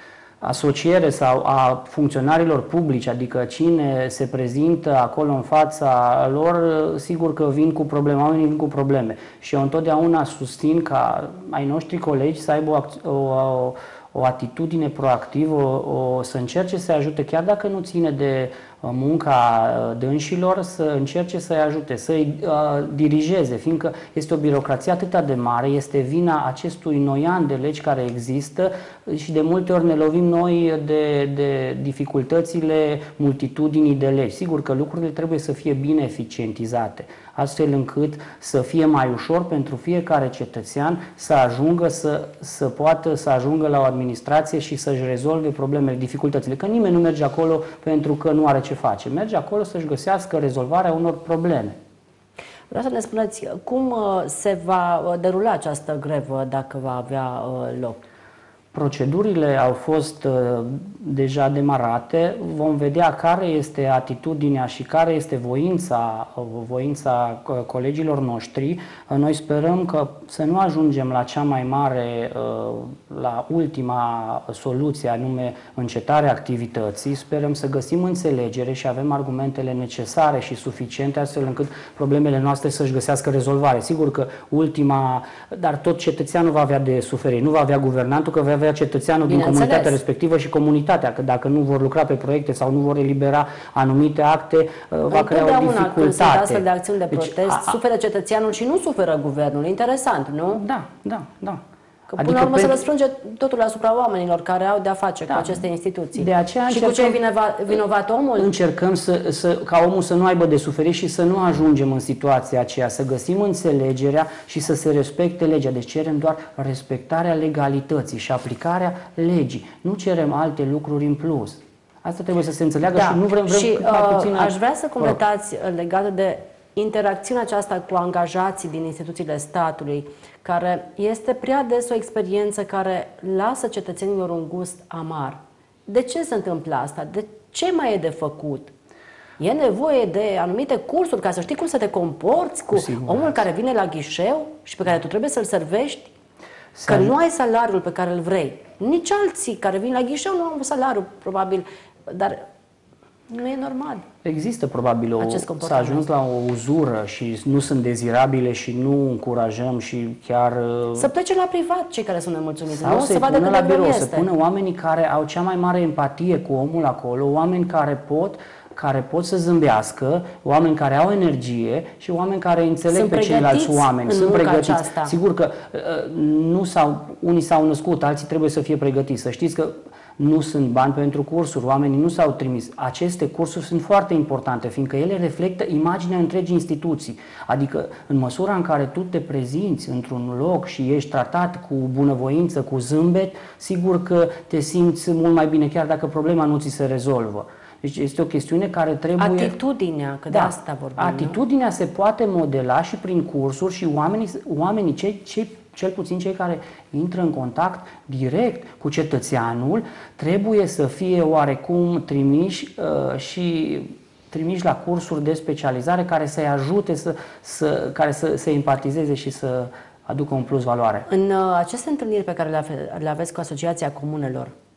asociere sau a funcționarilor publici, adică cine se prezintă acolo în fața lor, sigur că vin cu probleme, oamenii vin cu probleme. Și eu întotdeauna susțin ca ai noștri colegi să aibă o, o, o, o atitudine proactivă, o, o, să încerce să ajute, chiar dacă nu ține de munca uh, dânșilor să încerce să-i ajute, să-i uh, dirigeze, fiindcă este o birocrație atât de mare, este vina acestui noian de legi care există și de multe ori ne lovim noi de, de dificultățile multitudinii de legi. Sigur că lucrurile trebuie să fie bine eficientizate astfel încât să fie mai ușor pentru fiecare cetățean să ajungă să, să poată să ajungă la o administrație și să-și rezolve problemele, dificultățile. Că nimeni nu merge acolo pentru că nu are ce face. Merge acolo să-și găsească rezolvarea unor probleme. Vreau să ne spuneți cum uh, se va uh, derula această grevă dacă va avea uh, loc. Procedurile au fost uh, deja demarate, vom vedea care este atitudinea și care este voința, uh, voința uh, colegilor noștri. Noi sperăm că să nu ajungem la cea mai mare, la ultima soluție, anume încetarea activității. Sperăm să găsim înțelegere și avem argumentele necesare și suficiente astfel încât problemele noastre să-și găsească rezolvare. Sigur că ultima, dar tot cetățeanul va avea de suferit, nu va avea guvernantul, că va avea avea cetățeanul din comunitatea respectivă și comunitatea, că dacă nu vor lucra pe proiecte sau nu vor elibera anumite acte, uh, va crea o dificultate. Când sunt astfel de acțiuni de deci, protest, deci, a, a, suferă cetățeanul și nu suferă guvernul. Interesant, nu? Da, da, da. Că adică până la urmă se răsfrânge totul asupra oamenilor care au de-a face da. cu aceste instituții. De aceea și cu ce vine vinovat omul? Încercăm să, să, ca omul să nu aibă de suferit și să nu ajungem în situația aceea, să găsim înțelegerea și să se respecte legea. Deci cerem doar respectarea legalității și aplicarea legii. Nu cerem alte lucruri în plus. Asta trebuie să se înțeleagă da. și nu vrem, vrem și, mai puțin... Uh, aș vrea să completați legată de interacțiunea aceasta cu angajații din instituțiile statului, care este prea des o experiență care lasă cetățenilor un gust amar. De ce se întâmplă asta? De ce mai e de făcut? E nevoie de anumite cursuri ca să știi cum să te comporți cu, cu omul care vine la ghișeu și pe care tu trebuie să-l servești? Că nu ai salariul pe care îl vrei. Nici alții care vin la ghișeu nu au salariu, probabil, dar nu e normal. Există probabil o, s-a ajuns la o uzură și nu sunt dezirabile și nu încurajăm și chiar... Uh, să plece la privat cei care sunt nemulțumiți. Sau să pună la birou, este. să pună oamenii care au cea mai mare empatie cu omul acolo, oameni care pot care pot să zâmbească, oameni care au energie și oameni care înțeleg sunt pe ceilalți oameni. Sunt pregătiți. Aceasta. Sigur că uh, nu s-au, unii s-au născut, alții trebuie să fie pregătiți. Să știți că nu sunt bani pentru cursuri, oamenii nu s-au trimis. Aceste cursuri sunt foarte importante, fiindcă ele reflectă imaginea întregii instituții. Adică, în măsura în care tu te prezinți într-un loc și ești tratat cu bunăvoință, cu zâmbet, sigur că te simți mult mai bine, chiar dacă problema nu ți se rezolvă. Deci este o chestiune care trebuie... Atitudinea, că da, de asta vorbim. Atitudinea nu? se poate modela și prin cursuri și oamenii, oamenii cei, cei cel puțin cei care intră în contact direct cu cetățeanul, trebuie să fie oarecum trimiși uh, și trimiși la cursuri de specializare care să-i ajute să, să, care să, să empatizeze și să aducă un plus valoare. În uh, aceste întâlniri pe care le, ave, le aveți cu Asociația Comunelor,